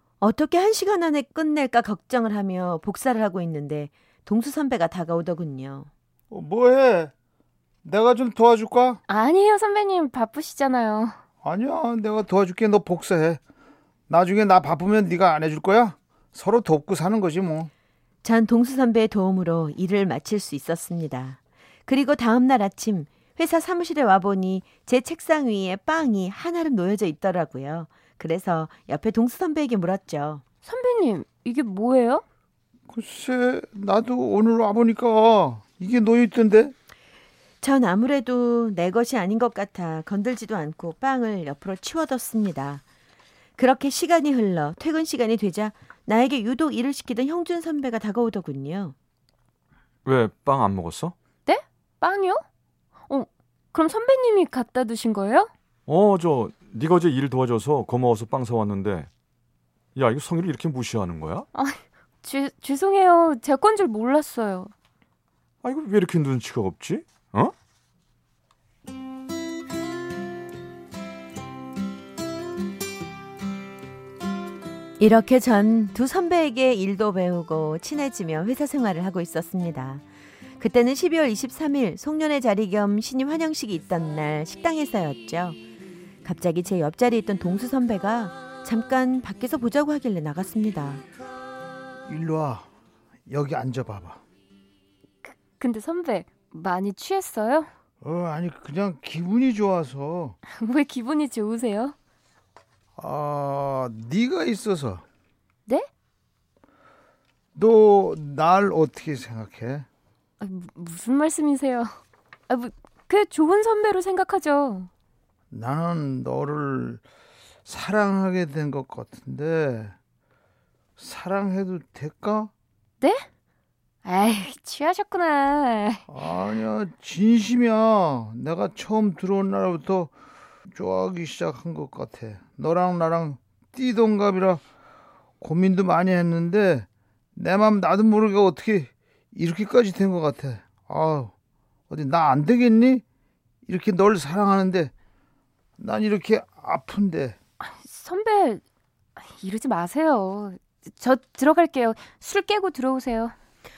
어떻게 한 시간 안에 끝낼까 걱정을 하며 복사를 하고 있는데 동수 선배가 다가오더군요. 어, 뭐해? 내가 좀 도와줄까? 아니에요, 선배님. 바쁘시잖아요. 아니야, 내가 도와줄게. 너 복사해. 나중에 나 바쁘면 네가 안 해줄 거야? 서로 돕고 사는 거지 뭐. 전 동수 선배의 도움으로 일을 마칠 수 있었습니다. 그리고 다음 날 아침 회사 사무실에 와보니 제 책상 위에 빵이 하나름 놓여져 있더라고요. 그래서 옆에 동수 선배에게 물었죠. 선배님, 이게 뭐예요? 글쎄, 나도 오늘 와보니까 이게 놓여있던데? 전 아무래도 내 것이 아닌 것 같아 건들지도 않고 빵을 옆으로 치워뒀습니다. 그렇게 시간이 흘러 퇴근 시간이 되자 나에게 유독 일을 시키던 형준 선배가 다가오더군요. 왜 빵 안 먹었어? 네? 빵이요? 어, 그럼 선배님이 갖다 두신 거예요? 어, 저 네가 어제 일 도와줘서 고마워서 빵 사왔는데 야, 이거 성의를 이렇게 무시하는 거야? 아, 죄, 죄송해요. 제 건 줄 몰랐어요. 아, 이거 왜 이렇게 눈치가 없지? 어? 이렇게 전 두 선배에게 일도 배우고 친해지며 회사 생활을 하고 있었습니다. 그때는 12월 23일 송년회 자리 겸 신임 환영식이 있던 날 식당에서였죠. 갑자기 제 옆자리에 있던 동수 선배가 잠깐 밖에서 보자고 하길래 나갔습니다. 일로 와. 여기 앉아봐봐. 근데 선배, 많이 취했어요? 어, 아니 그냥 기분이 좋아서. 왜 기분이 좋으세요? 아, 네가 있어서. 네? 너 날 어떻게 생각해? 아, 무, 무슨 말씀이세요? 아, 뭐, 그 좋은 선배로 생각하죠. 나는 너를 사랑하게 된 것 같은데 사랑해도 될까? 네? 아이, 취하셨구나. 아니야, 진심이야. 내가 처음 들어온 날부터 좋아하기 시작한 것 같아. 너랑 나랑 띠동갑이라 고민도 많이 했는데 내 맘 나도 모르게 어떻게 이렇게까지 된 것 같아. 아, 어디 나 안 되겠니? 이렇게 널 사랑하는데 난 이렇게 아픈데. 선배, 이러지 마세요. 저 들어갈게요. 술 깨고 들어오세요.